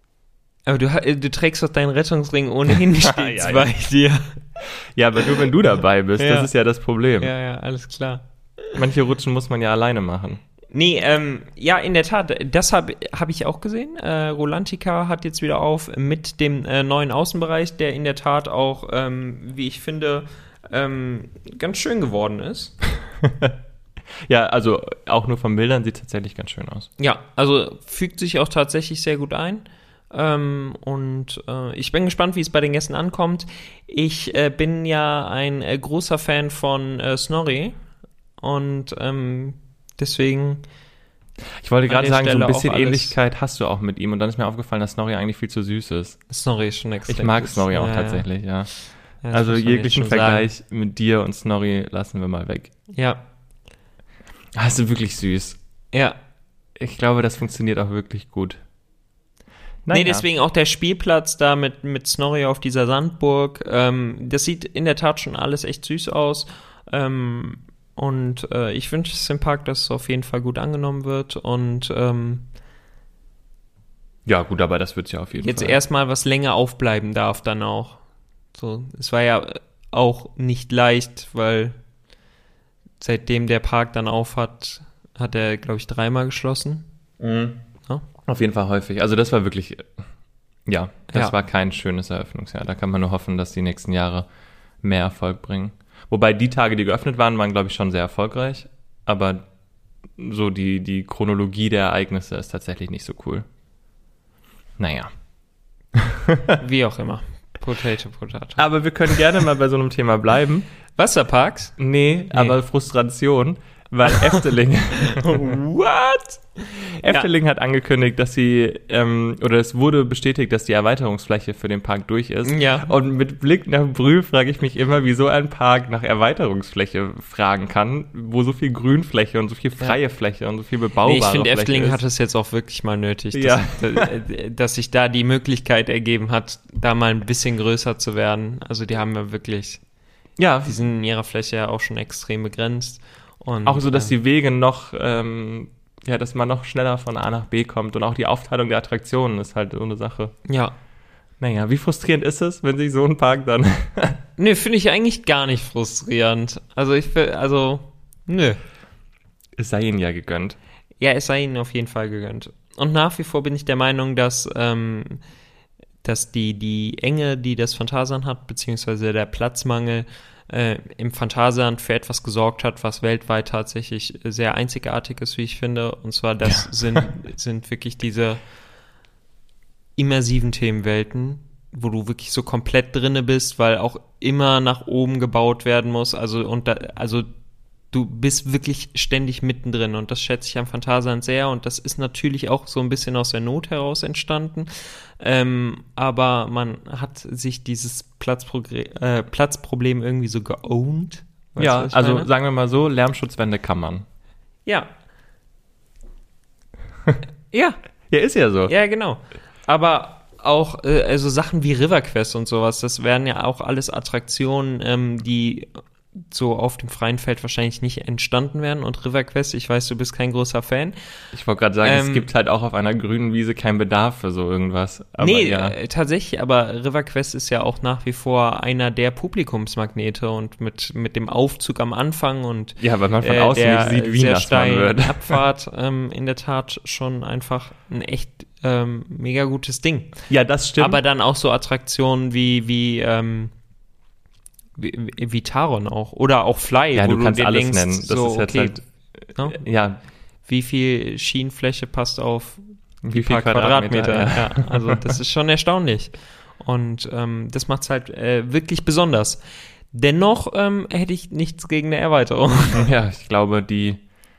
Aber du, äh, du trägst doch deinen Rettungsring ohnehin stets ja, ja. bei dir. Ja, aber nur wenn du dabei bist, Ja. das ist ja das Problem. Ja, ja, alles klar. Manche Rutschen muss man ja alleine machen. Nee, ähm, ja, in der Tat, das habe hab ich auch gesehen. Äh, Rolantica hat jetzt wieder auf mit dem äh, neuen Außenbereich, der in der Tat auch, ähm, wie ich finde, ähm, ganz schön geworden ist. Ja, also auch nur von Bildern sieht es tatsächlich ganz schön aus. Ja, also fügt sich auch tatsächlich sehr gut ein. Ähm, und äh, ich bin gespannt, wie es bei den Gästen ankommt. Ich äh, bin ja ein äh, großer Fan von äh, Snorri und ähm, deswegen Ich wollte gerade sagen, so Stelle ein bisschen Ähnlichkeit hast du auch mit ihm und dann ist mir aufgefallen, dass Snorri eigentlich viel zu süß ist. Snorri ist schon extrem Ich mag. Snorri auch Ja, tatsächlich, ja. ja, also jeglichen schon sagen. Vergleich mit dir und Snorri lassen wir mal weg. Ja, Ah, ist wirklich süß. ja. Ich glaube, das funktioniert auch wirklich gut. Nee, Naja. deswegen auch der Spielplatz da mit, mit Snorri auf dieser Sandburg. Ähm, das sieht in der Tat schon alles echt süß aus. Ähm, und äh, ich wünsche es dem Park, dass es auf jeden Fall gut angenommen wird. Und ähm, Ja, gut, aber das wird ja auf jeden jetzt Fall. erstmal was länger aufbleiben darf dann auch. So, es war ja auch nicht leicht, weil seitdem der Park dann auf hat, hat er, glaube ich, dreimal geschlossen. Mhm. Auf jeden Fall häufig. Also das war wirklich, ja, das Ja. war kein schönes Eröffnungsjahr. Da kann man nur hoffen, dass die nächsten Jahre mehr Erfolg bringen. Wobei die Tage, die geöffnet waren, waren, glaube ich, schon sehr erfolgreich. Aber so die, die Chronologie der Ereignisse ist tatsächlich nicht so cool. Naja. Wie auch immer. Potato, Potato. Aber wir können gerne mal bei so einem Thema bleiben. Wasserparks? Nee, aber Frustration, weil Efteling. What? Efteling hat angekündigt, dass sie, ähm, oder es wurde bestätigt, dass die Erweiterungsfläche für den Park durch ist. Ja. Und mit Blick nach Brühl frage ich mich immer, wieso ein Park nach Erweiterungsfläche fragen kann, wo so viel Grünfläche und so viel freie Fläche und so viel bebaubare Nee, ich finde, Fläche Efteling ist. hat es jetzt auch wirklich mal nötig, dass, Ja. dass, dass sich da die Möglichkeit ergeben hat, da mal ein bisschen größer zu werden. Also die haben ja wirklich, ja, die sind in ihrer Fläche ja auch schon extrem begrenzt. Und, auch so, dass äh, die Wege noch, ähm, ja, dass man noch schneller von A nach B kommt und auch die Aufteilung der Attraktionen ist halt so eine Sache. Ja. Naja, wie frustrierend ist es, wenn sich so ein Park dann Nö, finde ich eigentlich gar nicht frustrierend. Also ich will, also, nö. es sei ihnen ja gegönnt. Ja, es sei ihnen auf jeden Fall gegönnt. Und nach wie vor bin ich der Meinung, dass, ähm, dass die, die Enge, die das Phantasialand hat, beziehungsweise der Platzmangel äh, im Phantasialand für etwas gesorgt hat, was weltweit tatsächlich sehr einzigartig ist, wie ich finde. Und zwar, das sind, sind wirklich diese immersiven Themenwelten, wo du wirklich so komplett drinne bist, weil auch immer nach oben gebaut werden muss. Also, und da, also du bist wirklich ständig mittendrin und das schätze ich am Phantasialand sehr und das ist natürlich auch so ein bisschen aus der Not heraus entstanden. Ähm, aber man hat sich dieses Platzprogre äh, Platzproblem irgendwie so geowned. Weißt ja, also meine? sagen wir mal so, Lärmschutzwände kann man. ja. ja, Ja, ist ja so. ja, genau. Aber auch äh, also Sachen wie River Quest und sowas, das wären ja auch alles Attraktionen, ähm, die so auf dem freien Feld wahrscheinlich nicht entstanden wären. Und River Quest, ich weiß, du bist kein großer Fan. Ich wollte gerade sagen, es Ähm, gibt halt auch auf einer grünen Wiese keinen Bedarf für so irgendwas. Aber nee, ja. äh, tatsächlich, aber River Quest ist ja auch nach wie vor einer der Publikumsmagnete und mit, mit dem Aufzug am Anfang und ja, weil man von äh, außen nicht sieht, wie sehr nass man wird. Abfahrt ähm, in der Tat schon einfach ein echt ähm, mega gutes Ding. Ja, das stimmt. Aber dann auch so Attraktionen wie, wie, ähm, wie, wie Taron auch. Oder auch Fly, ja, wo du kannst dir alles denkst, nennen. Das so, ist okay, halt, ne? ja, wie viel Schienenfläche passt auf wie viel Quadratmeter. Quadratmeter. Ja. also das ist schon erstaunlich. Und ähm, das macht es halt äh, wirklich besonders. Dennoch ähm, hätte ich nichts gegen eine Erweiterung. Ja. ja, ich glaube, die,